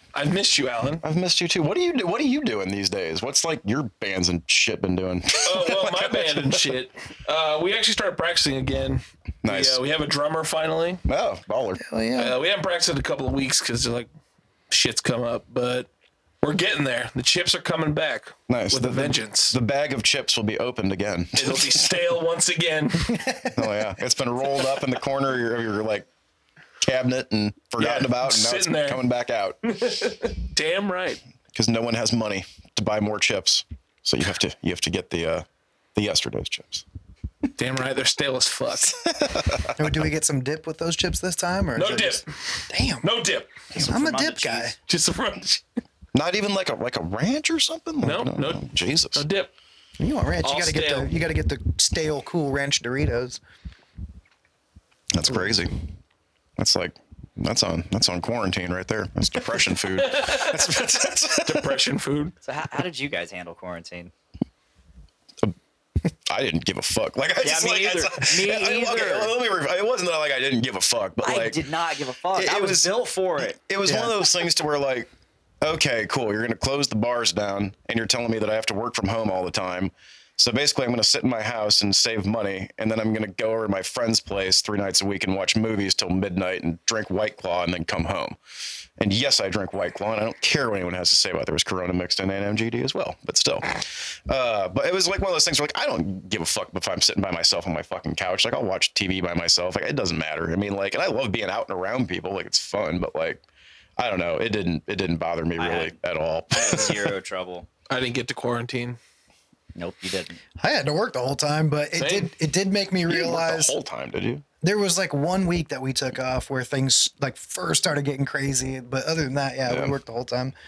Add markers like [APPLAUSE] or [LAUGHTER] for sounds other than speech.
I missed you, [LAUGHS] Alan. I've missed you too. What do you do? What are you doing these days? What's like your bands and shit been [LAUGHS] doing? Oh well, my band and shit. Uh, we actually started practicing again. Nice. We, uh, we have a drummer finally. oh, baller. Oh yeah. Uh, we haven't practiced in a couple of weeks because like shit's come up, but we're getting there. The chips are coming back. Nice. with The- a vengeance. The bag of chips will be opened [LAUGHS] again. It'll be [LAUGHS] stale once again. Oh yeah, it's been rolled up in the corner of your, of your like cabinet and forgotten Yeah, about, and now it's sitting there. coming back out Damn right. because no one has money to buy more chips. So you have to you have to get the uh, the yesterday's chips. Damn right. They're stale as [LAUGHS] fuck. Or do we get some dip with those chips this time? Or is No it dip. just- damn. No dip. I'm a Fermata dip cheese. guy. Just a [LAUGHS] front. Not even like a like a ranch or something. Like, No, no. Jesus. No dip. You want ranch? All you gotta get stale. the you gotta get the stale cool ranch Doritos. That's crazy. That's like that's on that's on quarantine right there. That's depression [LAUGHS] food. Depression food. so how, how did you guys handle quarantine I didn't give a fuck. Like I just me like either. I, Me I, okay, either. let me. Re- it wasn't that like I didn't give a fuck, but I [LAUGHS] like did not give a fuck it- I it was, was- built for [LAUGHS] it it was one of those things to where like okay cool you're going to close the bars down and you're telling me that i have to work from home all the time so basically i'm going to sit in my house and save money and then i'm going to go over to my friend's place three nights a week and watch movies till midnight and drink white claw and then come home and yes i drink white claw and i don't care what anyone has to say about it. there was corona mixed in and mgd as well but still uh, but it was like one of those things where like i don't give a fuck if i'm sitting by myself on my fucking couch like i'll watch tv by myself like it doesn't matter i mean like and i love being out and around people like it's fun but like I don't know. It didn't. It didn't bother me really had- at all. [LAUGHS] I had zero trouble I didn't get to quarantine. nope you didn't I had to work the whole time, but it Same. did it did make me You didn't work realize the whole time, did you? there was like one week that we took off where things like first started getting crazy, but other than that, yeah, we worked the whole time.